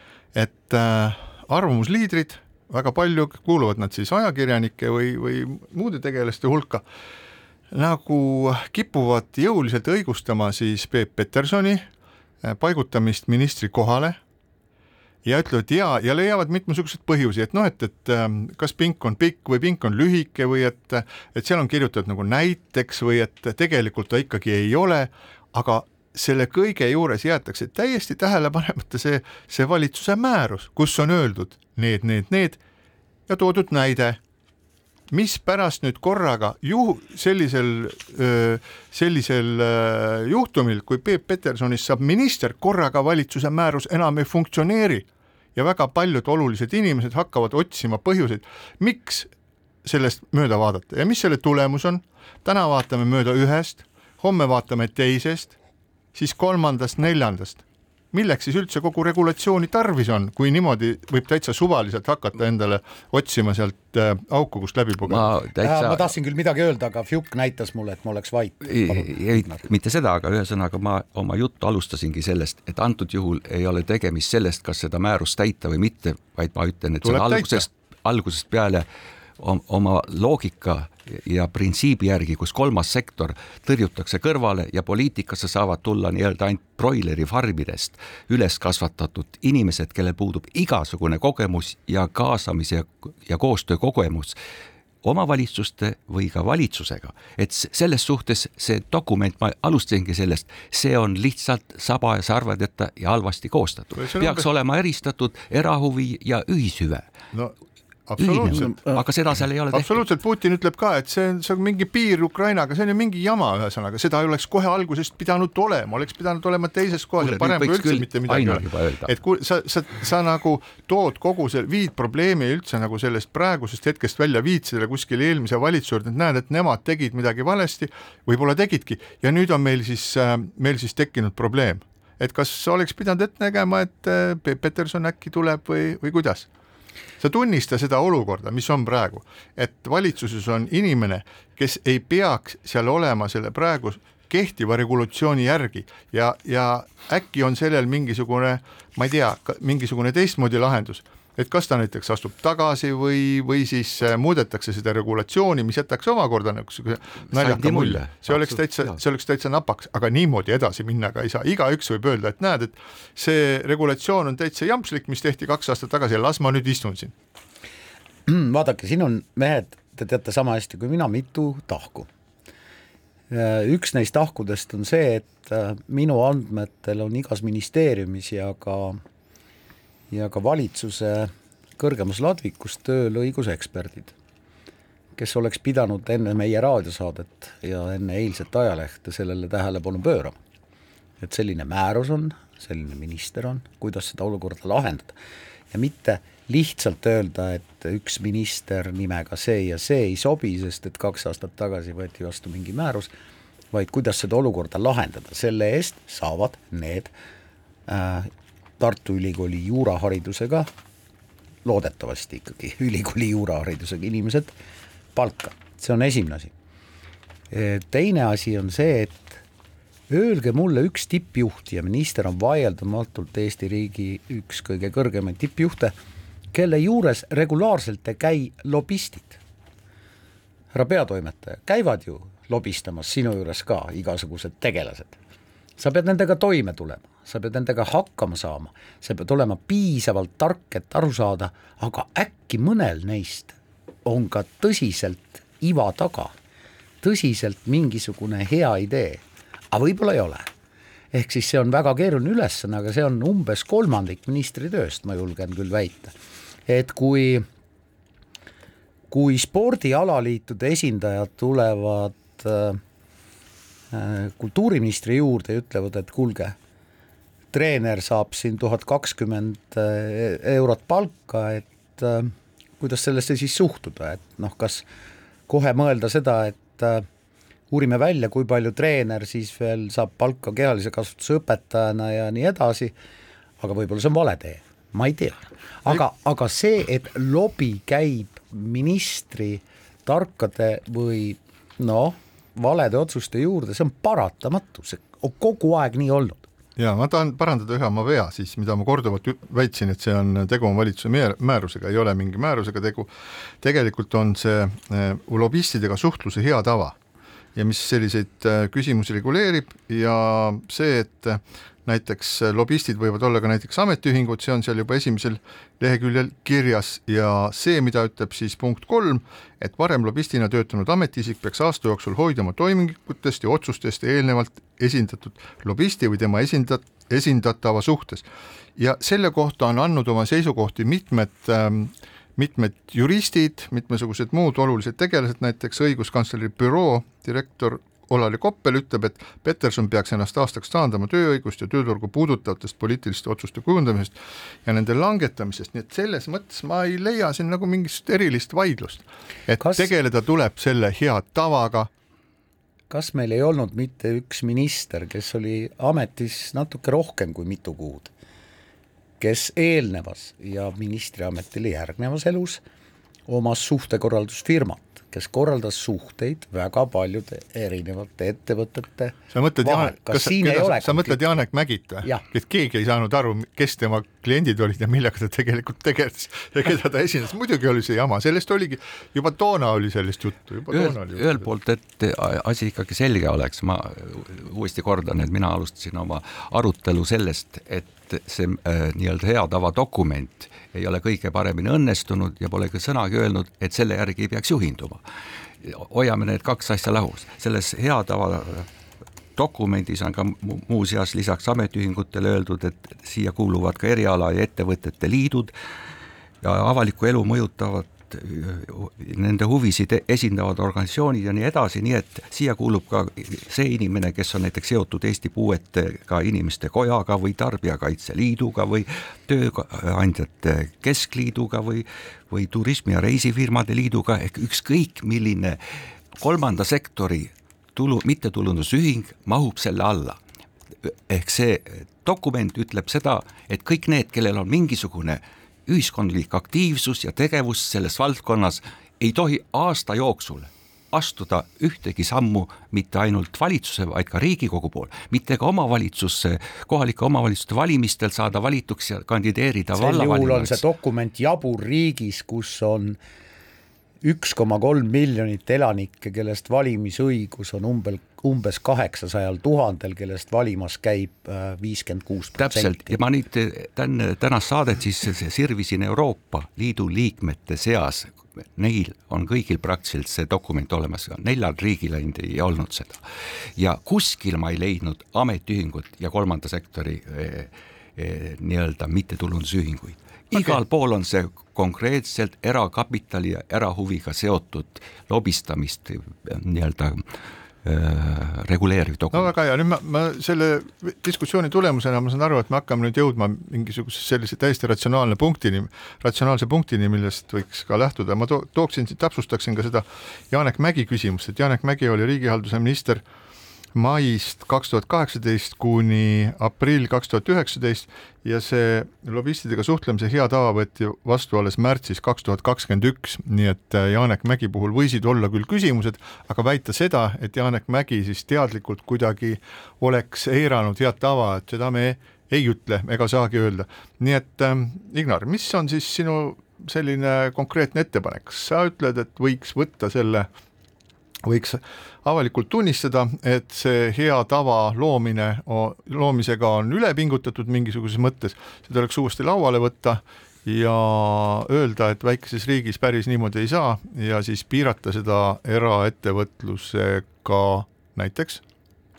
et äh, arvamusliidrid, väga palju kuuluvad nad siis ajakirjanike või, või muude tegelaste hulka, nagu kipuvad jõuliselt õigustama siis Peep Petersoni eh, paigutamist ministri kohale ja ütlevad ja, ja leiavad mitmesuguseid põhjusi, et noh, et, et eh, kas pink on pikk või pink on lühike või et, et seal on kirjutatud nagu näiteks või et tegelikult ta ikkagi ei ole, aga selle kõige juures jäetakse täiesti tähele panemata see, see valitsuse määrus, kus on öeldud need, need, need ja toodud näide. mispärast nüüd korraga juhu sellisel, sellisel juhtumil, kui Peep Petersonist saab minister, korraga valitsuse määrus enam ei funktsioneeri ja väga paljud olulised inimesed hakkavad otsima põhjuseid, miks sellest mööda vaadata ja mis selle tulemus on. täna vaatame mööda ühest, homme vaatame teisest, siis kolmandast, neljandast milleks siis üldse kogu regulatsiooni tarvis on, kui niimoodi võib täitsa suvaliselt hakata endale otsima sealt äh, auku, kust läbi pugeda? ma täitsa äh,, ma tahtsin küll midagi öelda, aga Fjuk näitas mulle, et ma oleks vait. ei, mitte seda, aga ühesõnaga ma oma juttu alustasingi sellest, et antud juhul ei ole tegemist sellest, kas seda määrust täita või mitte, vaid ma ütlen, et see on algusest, algusest peale oma loogika ja printsiibi järgi, kus kolmas sektor tõrjutakse kõrvale ja poliitikasse saavad tulla nii-öelda ainult broileri farmidest üles kasvatatud inimesed, kellel puudub igasugune kogemus ja kaasamise ja, ja koostöö kogemus omavalitsuste või ka valitsusega, et selles suhtes see dokument, ma alustasingi sellest, see on lihtsalt saba ja sarvedeta ja halvasti koostatud. peaks olema eristatud erahuvi ja ühishüve no absoluutselt, aga seda seal ei ole tehtud. absoluutselt, Putin ütleb ka, et see on, see on mingi piir Ukrainaga, see on ju mingi jama, ühesõnaga. Seda ei oleks kohe algusest pidanud olema, oleks pidanud olema teises kohas. Ja parem kui üldse mitte midagi öelda. et kui sa, sa, sa nagu tood kogu see, viid probleemi üldse nagu sellest praegusest hetkest välja, viid selle kuskile eelmise valitsuse juurde, et näed, et nemad tegid midagi valesti, võib-olla tegidki. Ja nüüd on meil siis, äh, meil siis tekkinud probleem. Et kas oleks pidanud ette nägema, et äh, Peterson äkki tuleb või, või kuidas sa tunnista seda olukorda, mis on praegu, et valitsuses on inimene, kes ei peaks seal olema selle praegu kehtiva regulatsiooni järgi ja, ja äkki on sellel mingisugune, ma ei tea, mingisugune teistmoodi lahendus et kas ta näiteks astub tagasi või, või siis äh, muudetakse seda regulatsiooni, mis jätaks omakorda niisuguse naljaka mulje. see oleks täitsa, see oleks täitsa napaks, aga niimoodi edasi minna ka ei saa, igaüks võib öelda, et näed, et see regulatsioon on täitsa jampslik, mis tehti kaks aastat tagasi ja las ma nüüd istun siin. vaadake, siin on mehed, te teate sama hästi kui mina, mitu tahku. Äh, üks neist tahkudest on see, et äh, minu andmetel on igas ministeeriumis ja ka ja ka valitsuse kõrgemas ladvikus tööl õiguseksperdid, kes oleks pidanud enne meie raadiosaadet ja enne eilset ajalehte sellele tähelepanu pöörama. et selline määrus on, selline minister on, kuidas seda olukorda lahendada ja mitte lihtsalt öelda, et üks minister nimega see ja see ei sobi, sest et kaks aastat tagasi võeti vastu mingi määrus, vaid kuidas seda olukorda lahendada, selle eest saavad need äh, Tartu Ülikooli juuraharidusega, loodetavasti ikkagi ülikooli juuraharidusega inimesed palka, see on esimene asi. teine asi on see, et öelge mulle üks tippjuht ja minister on vaieldamatult Eesti riigi üks kõige kõrgemaid tippjuhte, kelle juures regulaarselt ei käi lobistid. härra peatoimetaja, käivad ju lobistamas sinu juures ka igasugused tegelased. sa pead nendega toime tulema sa pead nendega hakkama saama, sa pead olema piisavalt tark, et aru saada, aga äkki mõnel neist on ka tõsiselt iva taga, tõsiselt mingisugune hea idee, aga võib-olla ei ole. ehk siis see on väga keeruline ülesanne, aga see on umbes kolmandik ministri tööst, ma julgen küll väita. et kui, kui spordialaliitude esindajad tulevad äh, äh kultuuriministri juurde ja ütlevad, et kuulge treener saab siin tuhat kakskümmend eh, eurot palka, et äh, kuidas sellesse siis suhtuda, et noh, kas kohe mõelda seda, et äh, uurime välja, kui palju treener siis veel saab palka kehalise kasvatuse õpetajana ja nii edasi, aga võib-olla see on vale tee, ma ei tea. aga, aga see, et lobi käib ministri tarkade või noh, valede otsuste juurde, see on paratamatu, see on kogu aeg nii olnud ja ma tahan parandada ühe oma vea siis, mida ma korduvalt väitsin, et see on tegu on valitsuse määrusega, ei ole mingi määrusega tegu. tegelikult on see äh, lobistidega suhtluse hea tava ja mis selliseid äh, küsimusi reguleerib ja see, et näiteks äh, lobistid võivad olla ka näiteks ametiühingud, see on seal juba esimesel leheküljel kirjas ja see, mida ütleb siis punkt kolm, et varem lobistina töötanud ametiisik peaks aasta jooksul hoiduma toimingutest ja otsustest eelnevalt esindatud lobisti või tema esindat-, esindatava suhtes. ja selle kohta on andnud oma seisukohti mitmed ähm, mitmed juristid, mitmesugused muud olulised tegelased, näiteks õiguskantsleri büroo direktor Olari Koppel ütleb, et Peterson peaks ennast aastaks taandama tööõigust ja tööturgu puudutavatest poliitiliste otsuste kujundamisest ja nende langetamisest, nii et selles mõttes ma ei leia siin nagu mingit erilist vaidlust. et kas... tegeleda tuleb selle hea tavaga. kas meil ei olnud mitte üks minister, kes oli ametis natuke rohkem kui mitu kuud, kes eelnevas ja ministriametile järgnevas elus omas suhtekorraldusfirmat, kes korraldas suhteid väga paljude erinevate ettevõtete sa mõtled Janek, kas, keda, sa mõtled Janek Mägit või? et keegi ei saanud aru, kes tema kliendid olid ja millega ta tegelikult tegeles ja keda ta esindas, muidugi oli see jama, sellest oligi, juba toona oli sellest juttu, juba Ühel, toona oli ühelt poolt, et asi ikkagi selge oleks, ma uuesti kordan, et mina alustasin oma arutelu sellest, et see äh, nii-öelda hea tava dokument ei ole kõige paremini õnnestunud ja pole ka sõnagi öelnud, et selle järgi ei peaks juhinduma. hoiame need kaks asja lahus, selles hea tava dokumendis on ka muuseas lisaks ametiühingutele öeldud, et siia kuuluvad ka eriala ja ettevõtete liidud ja avalikku elu mõjutavad nende huvisid esindavad organisatsioonid ja nii edasi, nii et siia kuulub ka see inimene, kes on näiteks seotud Eesti Puuetega Inimeste Kojaga või Tarbijakaitse Liiduga või Tööandjate Keskliiduga või, või Turismi- ja Reisifirmade Liiduga ehk ükskõik milline kolmanda sektori tulu, mittetulundusühing mahub selle alla. ehk see dokument ütleb seda, et kõik need, kellel on mingisugune ühiskondlik aktiivsus ja tegevus selles valdkonnas ei tohi aasta jooksul astuda ühtegi sammu mitte ainult valitsuse, vaid ka Riigikogu pool, mitte ka omavalitsusse, kohalike omavalitsuste valimistel saada valituks ja kandideerida sel juhul on see dokument jabur riigis, kus on üks koma kolm miljonit elanikke, kellest valimisõigus on umbel, umbes kaheksasajal tuhandel, kellest valimas käib äh, viiskümmend kuus täpselt. ja ma nüüd tän-, tänast saadet siis sirvisin Euroopa Liidu liikmete seas, neil on kõigil praktiliselt see dokument olemas, neljal riigil ainult ei olnud seda. ja kuskil ma ei leidnud ametiühingut ja kolmanda sektori eh, eh, nii-öelda mittetulundusühinguid. Igal okay. pool on see konkreetselt erakapitali ja erahuviga seotud lobistamist nii-öelda äh, reguleeriv dokument. no väga hea, nüüd ma, ma selle diskussiooni tulemusena ma saan aru, et me hakkame nüüd jõudma mingisuguse sellise täiesti ratsionaalne punktini, ratsionaalse punktini, millest võiks ka lähtuda, ma to tooksin, täpsustaksin ka seda Janek Mägi küsimust, et Janek Mägi oli riigihalduse minister äh, maist kaks tuhat kaheksateist kuni aprill kaks tuhat üheksateist ja see lobistidega suhtlemise hea tava võeti vastu alles märtsis kaks tuhat kakskümmend üks, nii et äh, Janek Mägi puhul võisid olla küll küsimused, aga väita seda, et Janek Mägi siis teadlikult kuidagi oleks eiranud head tava, et seda me ei ütle ega saagi öelda. nii et äh, Ignar, mis on siis sinu selline konkreetne ettepanek, sa ütled, et võiks võtta selle võiks avalikult tunnistada, et see hea tava loomine, loomisega on üle pingutatud mingisuguses mõttes, see tuleks uuesti lauale võtta ja öelda, et väikeses riigis päris niimoodi ei saa ja siis piirata seda eraettevõtlusega näiteks?